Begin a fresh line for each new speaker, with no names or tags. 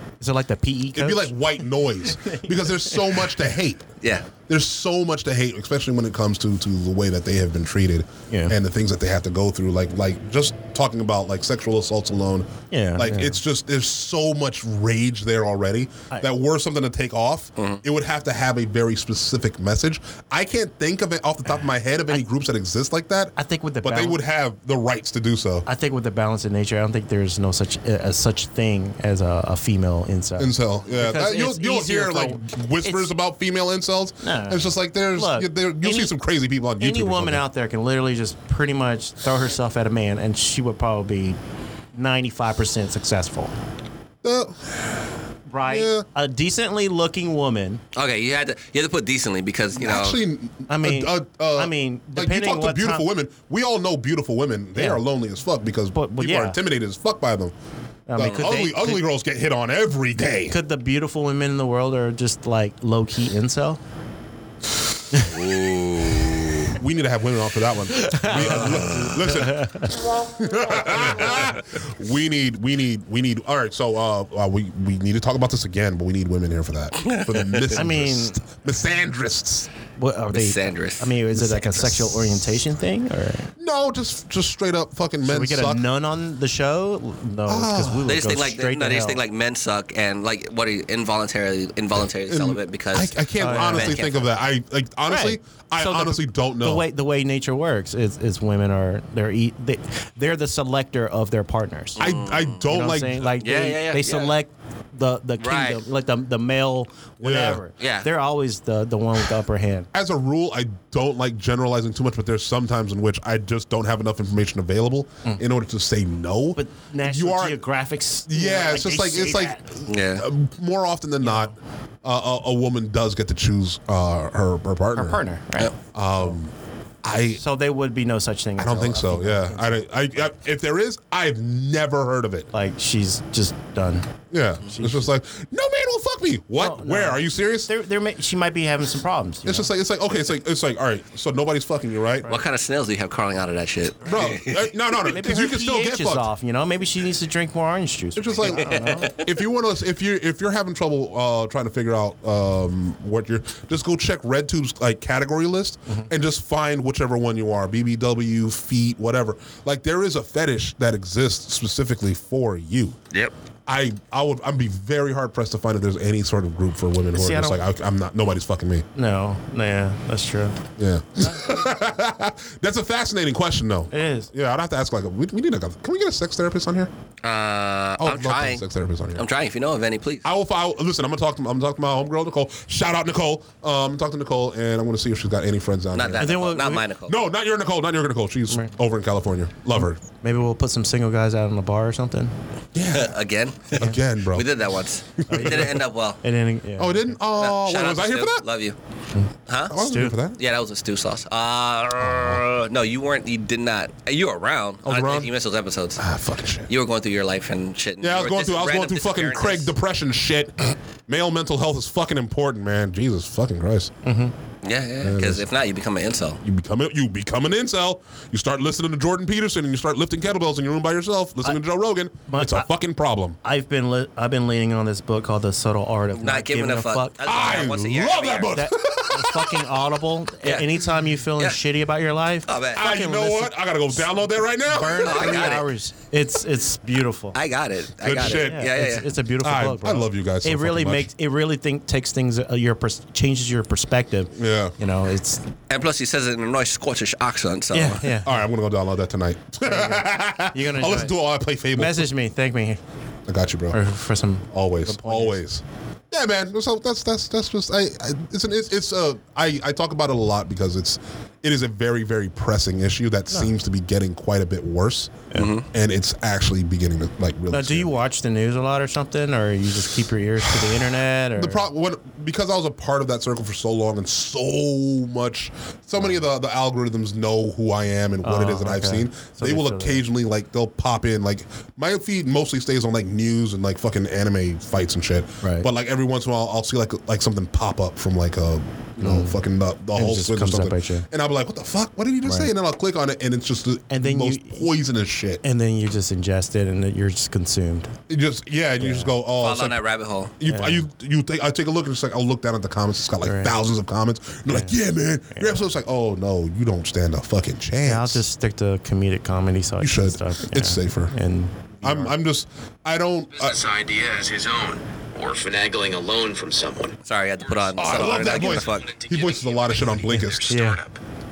Is it like the PE?
it'd be
coach?
like white noise because there's so much to hate.
Yeah.
There's so much to hate, especially when it comes to, to the way that they have been treated
Yeah.
and the things that they have to go through. Like like just talking about like sexual assaults alone.
Yeah,
Like
yeah.
it's just there's so much rage there already
I-
that were something to take off, it would have to have a very specific message. I can't think of it off the top of my head of any groups that exist like that.
I think with the
but they
balance-
would have the rights to do so.
I think with the balance in nature, I don't think there's no such a, such thing as a, a female incel.
Incel, yeah.
Because
Uh, you'll
it's
you'll
easier
hear
for-
like whispers
it's-
about female incels.
Nah.
it's just like there's
Look,
you, there, you'll see
any-
some crazy people on YouTube.
Any
or
woman
something.
out there can literally just pretty much throw herself at a man, and she would probably be ninety five percent successful.
Uh,
Right?
Yeah.
A decently looking woman.
Okay, you had to you had to put decently because you know.
Actually, uh,
I mean- I mean,
like you
depending
talk to
what
beautiful
time-
women. We all know beautiful women. They
Yeah.
are lonely as fuck because
But- but
people are
yeah.
intimidated as fuck by them.
I mean,
Like,
could
ugly,
they-
ugly
could-
girls get hit on every day.
Could the beautiful women in the world are just like low key incel?
we need to have women on for that one. We- uh, li- uh, listen, we need, we need, we need. All right, so uh, uh, we we need to talk about this again, but we need women here for that. For the misandrists.
I mean-
misandrists.
What are they?
Misandrous.
I mean, is it like a
Misandrous.
sexual orientation thing, or
No, just just straight up fucking men
we get
suck.
a nun on the show? No, because we would
They just
go
think like
straight
no,
to
they just
hell.
think like men suck and like what are you involuntarily involuntary celibate because
I, I can't
Oh, yeah.
honestly
Men can't
think of that. I like honestly,
Right.
I
So the-
honestly don't know.
the way the way nature works is, is women are they're e- they, they're the selector of their partners.
I I don't
Mm. You know what I'm
like.
saying? Like
Yeah,
they,
yeah, yeah,
they
yeah.
select the the kingdom,
Right.
like the the male whatever.
Yeah.
They're always the the one with the upper hand.
as a rule, I don't like generalizing too much, but there's sometimes in which I just don't have enough information available in order to say no.
Mm. But National Geographics.
yeah, it's just like it's like
Yeah.
uh, more often than not, uh, a, a woman does get to choose uh, her her partner.
her partner, right?
I
So there would be no such thing.
I don't think so. Yeah, I, don't- I, I if there is, I've never heard of it.
Like she's just done.
Yeah, it's just like no man will fuck me. What?
No, no.
Where are you serious?
There, there. May, she might be having some problems. you
It's
know?
just like it's like okay, it's like it's like all right. So nobody's fucking you, right?
what kind of snails do you have crawling out of that shit?
Bro, uh, no, no, no,
Maybe
because
her
you can still get
pH is
fucked.
off. You know, maybe she needs to drink more orange juice.
It's just like if you want to, if you if you're having trouble uh, trying to figure out um, what you're, just go check RedTube's like category list
Mm-hmm.
and just find whichever one you are, BBW, feet, whatever. Like there is a fetish that exists specifically for you.
Yep.
I I would I'd be very hard pressed to find if there's any sort of group for women who
See,
are
I
just
don't-
like I, I'm not nobody's fucking me.
no, yeah, that's true.
Yeah, that's a fascinating question though.
It is.
Yeah, I'd have to ask like we, we need a can we get a sex therapist on here?
Uh,
Oh,
I'm trying.
sex therapist on here.
I'm trying. If you know of any, please.
I will file. Listen, I'm gonna talk to. I'm talking to my homegirl Nicole. Shout out Nicole. Um, talk to Nicole, and I'm gonna see if she's got any friends down
Not
here.
that.
then
Nicole.
we'll-
not
we-
my Nicole.
No, not your Nicole. Not your Nicole. She's over in California. Love her.
Maybe we'll put some single guys out on the bar or something.
Again.
Again, bro.
We did that once.
Oh,
It didn't end up well.
And then, yeah.
Oh, it didn't. Oh, wait,
Shout out
was
to
I here
Stu.
for that?
Love you.
I wasn't here for that.
Yeah, that was a stew sauce. Uh, no, you weren't. You did not. You were around.
was
I
around?
think you missed those episodes.
Ah, fucking shit.
You were going through your life and shit. and
Yeah, I
you
was
were
going through. I was
dis-
going
random
through fucking Craig
disappearances.
depression shit. Male mental health is fucking important, man. Jesus fucking Christ.
Mm. Yeah, yeah. Because if not, you become an incel.
You become a, you become an incel. You start listening to Jordan Peterson and you start lifting kettlebells in your room by yourself, listening to Joe Rogan.
My-
it's a
I-
fucking problem.
I've been li- I've been leaning on this book called The Subtle Art of Not,
Not, giving, a, fuck. do that
I
once a year,
love
every year.
that book.
That fucking audible.
Yeah.
Anytime you're feeling
Yeah.
shitty about your life,
Oh, man.
I, you
fucking
know
listen-
what? I gotta go download that right now.
burn
I
three
got it.
hours. It's it's beautiful.
I got it. I
Good
got
shit.
it. Yeah, yeah, yeah.
it's, it's a beautiful
I-
book. Bro.
I love you guys so
it really
fucking much.
makes it really think takes things uh, your pers- changes your perspective.
Yeah.
you know it's
and plus, he says it in a nice Scottish accent. So
yeah yeah.
All right, I'm gonna go download that tonight. Oh,
You're gonna enjoy
I'll listen
it.
to it while I play Fable.
message me, thank me
I got you, bro.
for, for some.
always always yeah man so that's that's that's just i, I it's an it's, it's uh i i talk about it a lot because it's it is a very very pressing issue that seems to be getting quite a bit worse and it's actually beginning to like really
Now, do
scare
you
me.
watch the news a lot or something, or you just keep your ears to the internet? Or
the pro- when, because I was a part of that circle for so long and so much, so many of the, the algorithms know who I am and what it
Oh,
is that I've
okay.
seen.
So
they
they
will
feel that.
occasionally like they'll pop in. Like my feed mostly stays on like news and like fucking anime fights and shit.
Right.
But like every once in a while, I'll see like like something pop up from like a you know fucking the, the whole
Mm. just
thing or
comes up
something,
at you.
and I'll be like, what the fuck? What did he just
Right.
say? And then I'll click on it, and it's just the
And then
most
you-
poisonous shit.
and then you just ingest it, and you're just consumed.
It just yeah, and you just go oh.
fall
it's like-
down that rabbit hole.
You, you, you take, I take a look and it's like, I'll look down at the comments. It's got like
Right.
thousands of comments. And they're like, yeah, man. Your episode's like, oh, no, you don't stand a fucking chance.
I'll just stick to comedic comedy side. You
should.
Stuff.
It's safer.
And
I'm, I'm just, I don't, I,
business idea as his own, or finagling a loan from someone.
Sorry, I had to put on.
Oh, I
some
love
other not
that voice.
giving a fuck.
He voices a lot of shit on Blinkist.
Their
Yeah.
startup.